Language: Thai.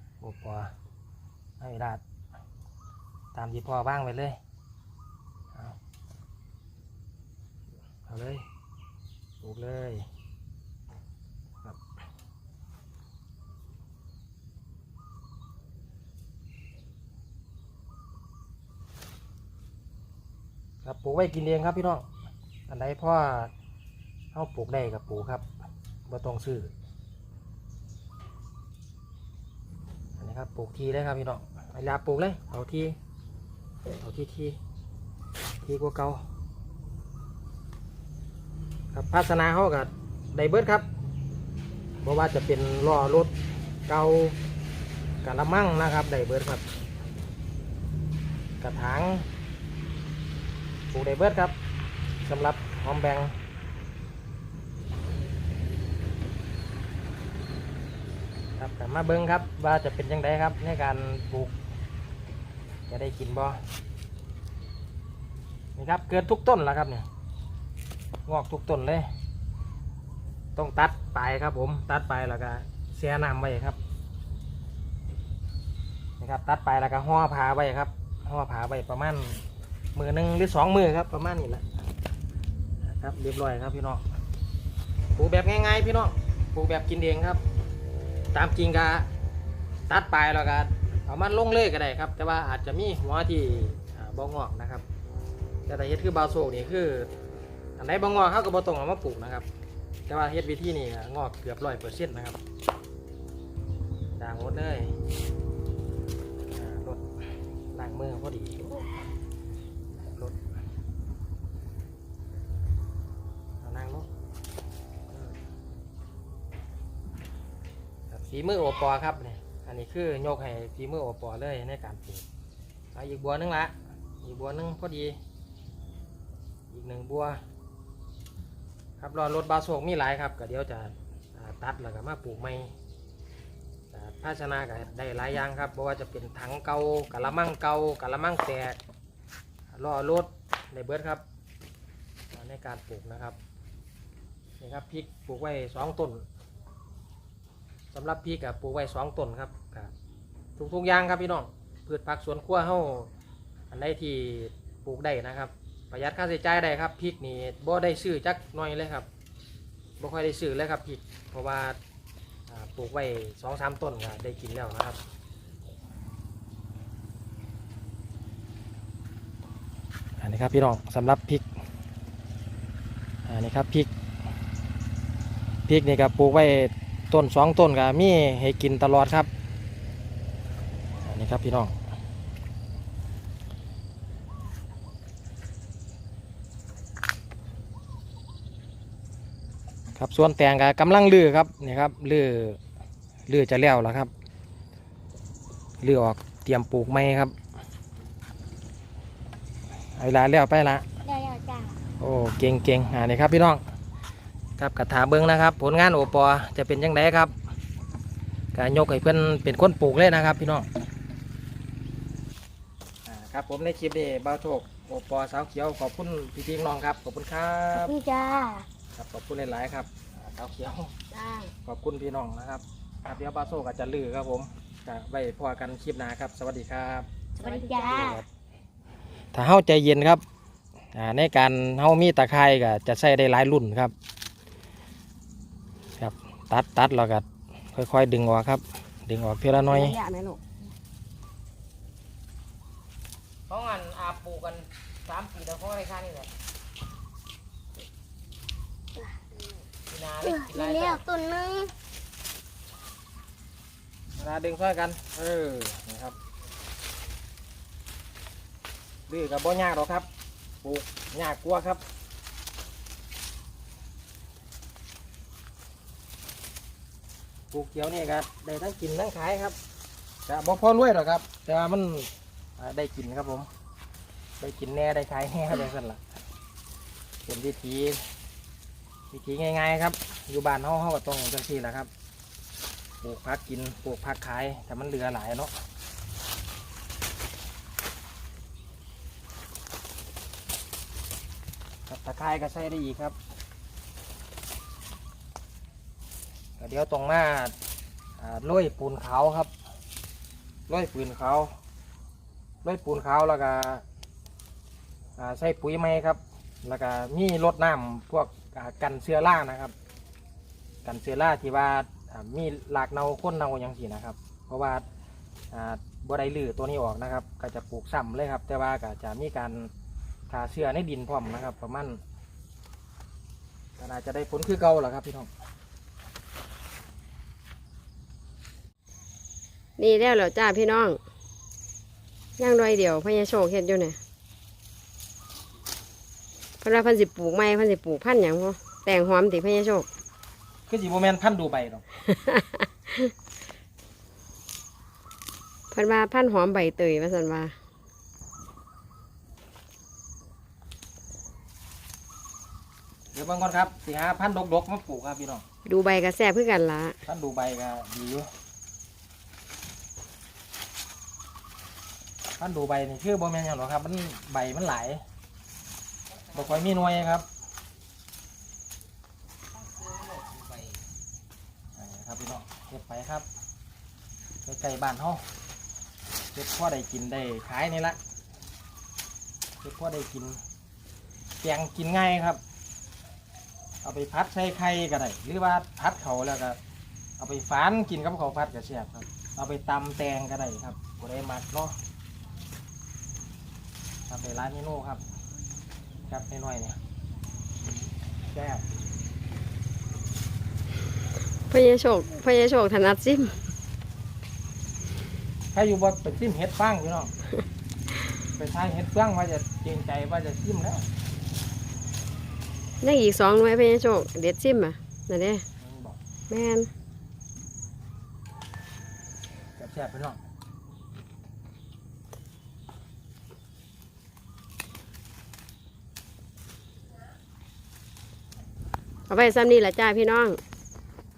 ปลูกพอให้ดาตามที่พ่อว่างไปเลยเอาเอาเลยปลูกเลยครับครับปลูกไว้กินเองครับพี่น้อง อันใดพ่อเอาปลูกได้กับปลูกครับ บ่ต้องซื้ออันนี้ครับปลูกทีเลยครับพี่น้องเวลาปลูกเลยเอาทีเอาทีทีทีกว่าเก่าครับพัฒนาเขากับไดเบิร์ดครับเพราะว่าจะเป็นล้อรถเก่ากระมังนะครับไดเบิร์ดครับ กระถางปลูกไดเบิร์ดครับสำหรับหอมแบง ครับกลับมาเบิ้งครับ ว่าจะเป็นยังไงครับในการปลูก จะได้กินบ่นี่ครับเกิดทุกต้นแล้วครับเนี่ยงอกทุกต้นเลย ต้องตัดปลายครับ ผมตัดปลายแล้วก็เสียน้ำไว้ครับนี่ครับ ตัดปลายแล้วก็ห่อผ้าไว้ครับห่อผ้าไว้ประมาณมือหนึ่งหรือสองมือครับ ประมาณนี้แหละครับเรียบร้อยครับพี่น้องปลูกแบบง่ายๆพี่น้องปลูกแบบกินเองครับ ตามจริงก็ตัดปลายแล้วก็เอามันลงเลยก็ได้ครับ แต่ว่าอาจจะมีหัวที่บ่งอกนะครับ แต่แต่เฮ็ดคือบาโซกนี่คือ อันไหนบ่งอกเขาก็บ่ต้องเอามาปลูกนะครับ แต่ว่าเฮ็ดวิธีนี้งอกเกือบร้อยเปอร์เซ็นต์นะครับด่างหมดเลยรถล้างมือพอดี ฝีมือโอปอครับเนี่ยอันนี้คือยกให้ฝีมือโอปอเลยในการปลูกเอาอีกบัวหนึงละอีกบัวหนึงพอดี อีกหนึ่งบัว ครับรอรถบาโศกมีหลายครับก็เดี๋ยวจะตัดแล้วก็มาปลูกใหม่อ่ภาชนะก็ได้หลายอย่างครับเพราะว่าจะเป็นถังเก่ากะละมังเก่ากะละมังแตกรอรถในเบิร์ดครับ ในการปลูกนะครับนี่ครับพริกปลูกไว้สองต้น สำหรับพริกกับปลูกไว้สองต้นครับครับทุกๆอย่างครับพี่น้องพืชผักสวนครัวเฮาอันใดที่ปลูกได้นะครับ ประหยัดค่าใช้จ่ายได้ครับพริกนี่บ่ได้ซื้อจักหน่อยเลยครับบ่ค่อยได้ซื้อเลยครับพริกเพราะว่าปลูกไว้สองสามต้นก็ได้กินแล้วนะครับอันนี้ครับพี่น้องสำหรับพริกอันนี้ครับพริกพริกนี่ก็ปลูกไว้ ต้นสองต้นก็มีให้กินตลอดครับอันนี้ครับพี่น้องครับส่วนแตงก็กำลังลือครับนี่ครับลือลือจะแล้วแล้วครับลือออกเตรียมปลูกไม้ครับเอาเวลาแล้วไปละเดี๋ยวจ้าโอ้เก่งเก่งอ่านี่ครับพี่น้อง ครับกระถาเบิ้งนะครับ ผลงานโอปอจะเป็นยังไงครับการยกให้เพื่อนเป็นคนปลูกเลยนะครับ พี่น้องอ่าครับผมในคลิปนี้บ้าวโชคโอปอสาวเขียวขอบคุณพี่พี่น้องครับขอบคุณครัขอบบคุณจ้าครับขอบคุณหลาย ๆ ครับอ่าสาวเขียวจ้าขอบคุณพี่น้องนะครับครับเดี๋ยวบ้าวโชคอาจจะลือครับผมก็ไว้พอกันคลิปหน้าครับ สวัสดีครับสวัสดีจ้าถ้าเฮาใจเย็นครับอ่าในการเฮามีตะไคร่ก็จะใช้ได้หลายรุ่นครับครับ ตัดตัดแล้วก็ค่อยๆ ดึงออกครับ ดึงออกทีละหน้อยอยากไหมลูกเขาอันอาปลูกกันสามปีแล้วเขาได้ค่านี่แหละนาเออมีแล้วต้นนึงนาดึงช่วยกัน เออนะครับดื้อกับบ่ยากหรอกครับ ปลูกยากกลัวาครับ ลูกเขียวนี่ครับได้ทั้งกินทั้งขายครับจะบ่พอรวยหรอกครับแต่ว่ามันอ่าได้กินครับผม ได้กินแน่ได้ขายแน่ครับอย่างนั้นล่ะเป็นวิธีวิธีง่าย ๆ ครับ อยู่บ้านเฮาเฮาก็ต้องจังซี่แหละครับปลูกผักกินปลูกผักขายแต่มันเหลือหลายเนาะครับตะไคร้ก็ใช้ได้อีกครับก็เดี๋ยวตรงหน้าอ่าโรยปูนขาวครับโรยปูนขาวโรยปูนขาวแล้วก็ใส่ปุ๋ยไหมครับ แล้วก็มีรดน้ำพวกกันเชื้อรานะครับ กันเชื้อราที่ว่ามีหลากเนาข้นเนาอย่างสีนะครับ เพราะว่าอ่าบ่ไดลือตัวนี้ออกนะครับ ก็จะปลูกซ้ำเลยครับ แต่ว่าก็จะมีการทาเชื้อในดินพร้อมนะครับ ประมาณก็น่าจะได้ผลคือเก่าแหละครับพี่น้อง นี่แล้วเหรอจ้าพี่น้องย่างดอยเดียวพญาโชคเฮ็ดอยู่เนี่ยเพราะว่าเพันสิปลูกไม้เพันสิปลูกพันธุ์หยังพ่แต่งหอมติพญาโชคคือจีโมแมนพันธุ์ดูใบหรอกเพิ่นว่าพันธุ์หอมใบเตยว่าซั่นว่าเดี๋ยวบางคนครับสี่ห้าพันธุ์ดกๆมาปลูกครับพี่น้องดูใบก็แซ่บคือกันละท่านดูใบก็ดีอยู่ ท่านดูใบนี่คือบ่แม่นหยังหรอกครับ มันใบมันหลายบ่ค่อยมีหน่วยครับนนี้ครับพี่น้องเก็บไปครับใกล้ๆบ้านเฮาเก็บพ่อได้กินได้ขายนี่ละเก็บพ่อได้กินแกงกินง่ายครับ เอาไปพัดใส่ไข่ก็ได้หรือว่าพัดเขาแล้วก็เอาไปฝานกินกับข้าวผัดกับเสียบครับ เอาไปตำแตงก็ได้ครับก็ได้มักเนาะ ทำไปร้านเมนูครับครับน้อยๆเนี่ยแซ่บพญาโชคพญาโชคถนัดซิมถ้าอยู่บ่ไปซิมเห็ดฟางพี่น้องไปทายเห็ดฟางว่าจะเกรงใจว่าจะซิมแล้วยังอีกสองหน่วยพญาโชคเด็ดซิมอะนั่นเด้มันบอกแม่นแซ่บพี่น้อง เอาไปซ้ำนี่แหละจ้าพี่น้อง